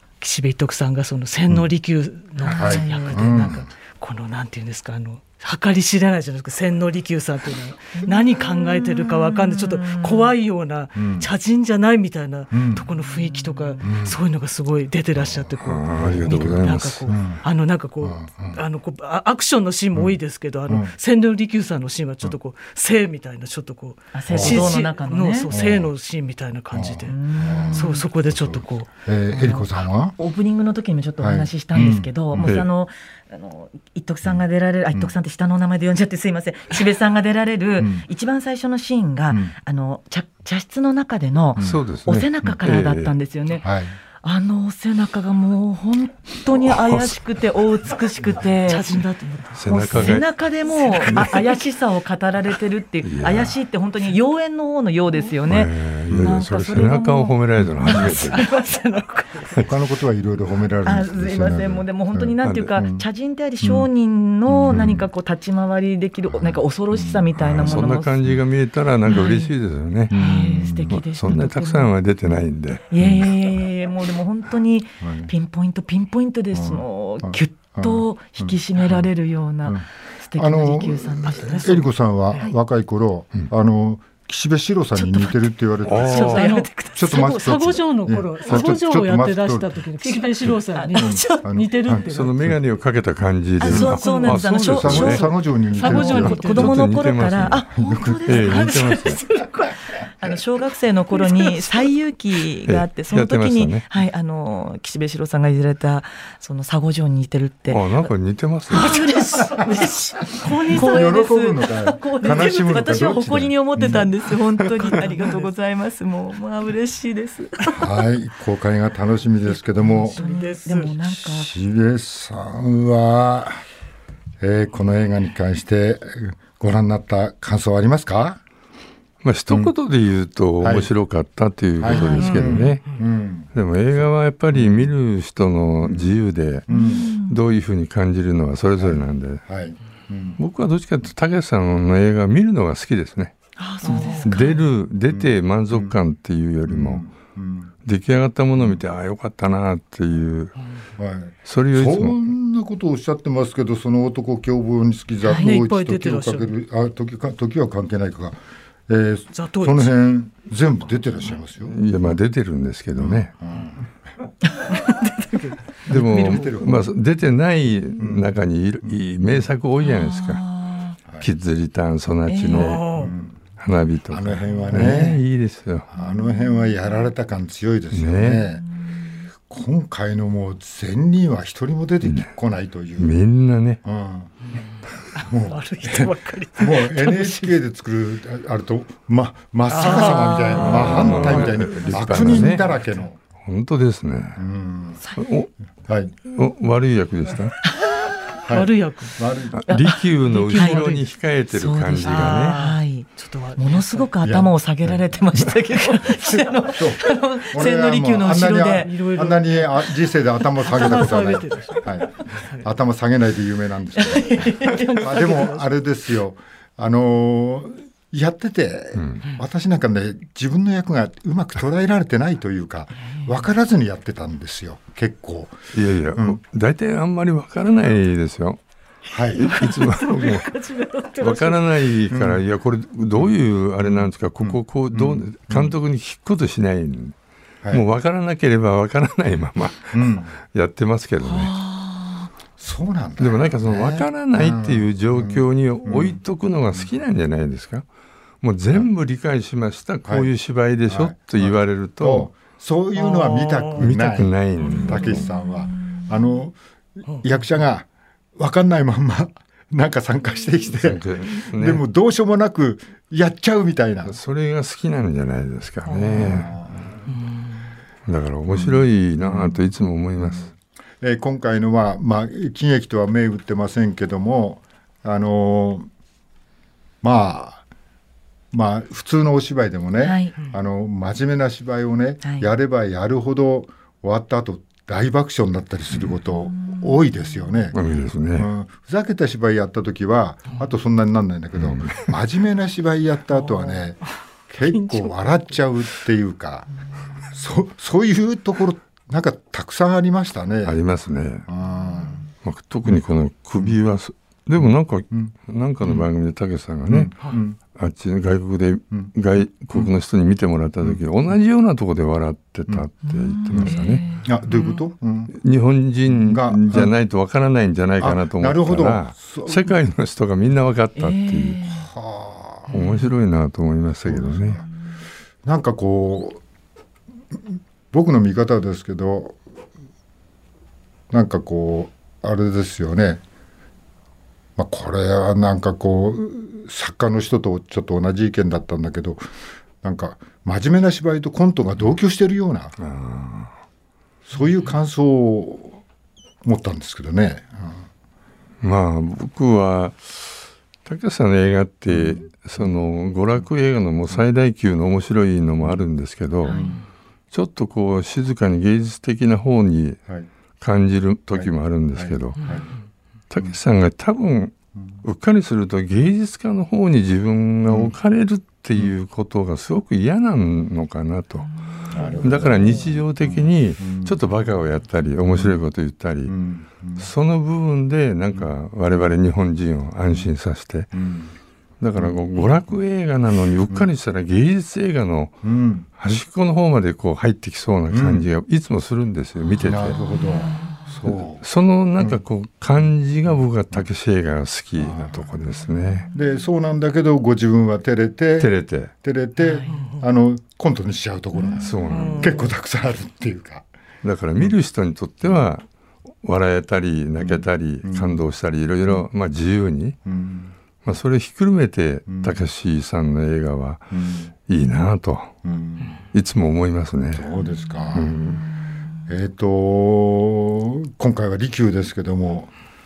岸辺一徳さんがその千利休のはい役うでんなんかこのなんていうんですかあの計り知れないじゃないですか千利休さんっていうのは何考えてるかわかんないちょっと怖いようなうん茶人じゃないみたいなうんとこの雰囲気とかそういうのがすごい出てらっしゃってこうあありがとうございます。なんかこう、あの、なんかこう、あの、こう、あアクションのシーンも多いですけど、あの、千利休さんのシーンはちょっとこう、性みたいな、ちょっとこあう。性とし道のし中のねそう、性のシーンみたいな感じで。そう、そこでちょっとこう。えー、えりこさんはオープニングの時にもちょっとお話ししたんですけど、はいうんもうええあの、あの一徳さんが出られる、あ一徳さんって下のお名前で呼んじゃってすいません、しべさんが出られるん一番最初のシーンが、うんあの茶茶室の中でのそうですおね。背中からだったんですよね。はい。あのお背中がもう本当に怪しくて、お美しくて。写真だと思って。背もう中背が。中でもうあ怪しさを語られてるっていういや怪しいって本当に妖艶の方のようですよね。えーいやいなんやかそれそ背れがもう中を褒められたの 初めて。他のことはいろいろ褒められるんあですけどすいません、もうでも本当になんていうか、うん茶人であり商人の何かこう立ち回りできる、なんか恐ろしさみたいなもそのんなも、感じが見えたらなんか嬉しいですよね。えー素敵でした。そんなたくさんは出てないんで。いやいやいやいや、もうでも本当にはいピンポイントピンポイントでそのうんぎゅっと引き締められるような素敵なあの利休さんでしたね。えりこさんは若い頃、あの岸辺四郎さんに似てるって言われてちょっと待ってちょっとああのちょっと待のって佐護城の頃、ね佐護城をやって出したちょっと時に、岸辺四郎さんにあの似てるって。その眼鏡をかけた感じで。あそうそうなんですあそあうのです小ね佐小賀城に似てるって言われて子供の頃かちょら、 っと似てますあね、本当ですか。ええ似てますね。あの小学生の頃に最遊記があっえて、えその時やに、ってましたねはい、あの岸辺四郎さんがいじられた。その佐護城に似てるって。あ、なんか似てますね。嬉しい嬉しい公 認されです喜ぶの か公認されで悲すしむのか私は誇りに思ってたんです、本当にありがとうございますもうまあ嬉しいですはい公開が楽しみですけど もでもなんか岸辺さんは、えーこの映画に関してご覧になった感想はありますか、まあ一言で言うと面白かったということですけどね。うんでも映画はやっぱり見る人の自由でどういうふうに感じるのはそれぞれなんで、はいうん僕はどっちかというとたけしさんの映画を見るのが好きですねあそうです出る出て満足感っていうよりもうん出来上がったものを見てああよかったなっていうはいそれをいつそもんなことをおっしゃってますけど、その男凶暴につき雑ねい踏っぱ打いち出時てをらっかしゃけるる、あ時か時は関係ないかが、えー雑そ踏打ちの辺全部出てらっしゃいますよ。いやまあ出てるんですけどね、でもてる、まあ、出てない中にいるいい名作多いじゃないですかあ「キッズ・リターン・ソナチのああ花火」とか、あの辺はねね、いいですよあの辺はやられた感強いですよね。ね今回のもう善人は一人も出てこないという。みんなねうん悪い人ばっかり。もう NHK で作るああれと、ま、真っ逆さまみたいな真反対みたい立派な悪なね人だらけの、本当ですね、はい、お悪い役でしたい悪い役。悪い 利休の後ろに控えてる感じねがはいちょっと悪いものすごく頭を下げられてましたけど岸田のそう あの俺千は利も休うのあんな後にろあでいろいろあんなにあ人生で頭を下げたことは ない。頭下げてるはい、頭下げないで有名なんですけど。まあでもあれですよ。あのーやってて、私なんかね自分の役がうまく捉えられてないというか分からずにやってたんですよ結構ねいやいや、大体あんまりわからないですよはいいつももわからないから、いやこれどういうあれなんですかこここうどう、監督に聞くことしないはいもう分からなければ分からないま まうん、やってますけどね。そうなんだ、でもなんかその分からないっていう状況に置いとくのが好きなんじゃないですか。もう全部理解しました、こういう芝居でしょ、はいと言われると、そうそういうのは見たくない見たくないんだたけしさんはあの役者が分かんないまんま なんか参加してきて、ねでもどうしようもなくやっちゃうみたいな、それが好きなんじゃないですかね。だから面白いなぁといつも思います。えー今回のは、まあ、喜劇とは銘打ってませんけどもあのーまあまあ普通のお芝居でもね、はいあの真面目な芝居をね、はいやればやるほど終わった後大爆笑になったりすること多いですよね。いいですうね。んふざけた芝居やった時はあとそんなになんないんだけど、真面目な芝居やった後は ね結構笑っちゃうっていうかそそういうところなんかたくさんありましたね。ありますね。うんまあ、特にこの首はそ、でもなんか、んなんかの番組でたけしさんがね、うんあっちの外国でん外国の人に見てもらった時、同じようなとこで笑ってたって言ってましたね。あどういうこと、うん日本人がじゃないとわからないんじゃないかなと思あなるっほたどら、そう世界の人がみんなわかったっていう、はあ面白いなと思いましたけどね。なんかこう僕の見方ですけどなんかこうあれですよね、まあ、これはなんかこう作家の人とちょっと同じ意見だったんだけどなんか真面目な芝居とコントが同居してるようなそういう感想を持ったんですけどね。まあ僕は武さんの映画ってその娯楽映画のもう最大級の面白いのもあるんですけど、ちょっとこう静かに芸術的な方にうんはい感じる時もあるんですけどはい武さんが多分うっかりすると芸術家の方に自分が置かれるっていうことがすごく嫌なのかなと。なるほどだから日常的にちょっとバカをやったり面白いこと言ったり、うんその部分でなんか我々日本人を安心させてうんだからこう娯楽映画なのにうっかりしたら芸術映画のうん端っこの方までこう入ってきそうな感じがいつもするんですよ見ててなるほどそうそのなんかこう感じが僕は武志映画が好きなとこですねでそうなんだけどご自分は照れて照れて照れて、あのコントにしちゃうところが、そうなんだ結構たくさんあるっていうか、だから見る人にとっては笑えたり泣けたり感動したりいろいろまあ自由にうんまあそれをひっくるめて武志さんの映画はうんいいなぁといつも思いますね。そうですか、えっ、と今回は利休ですけども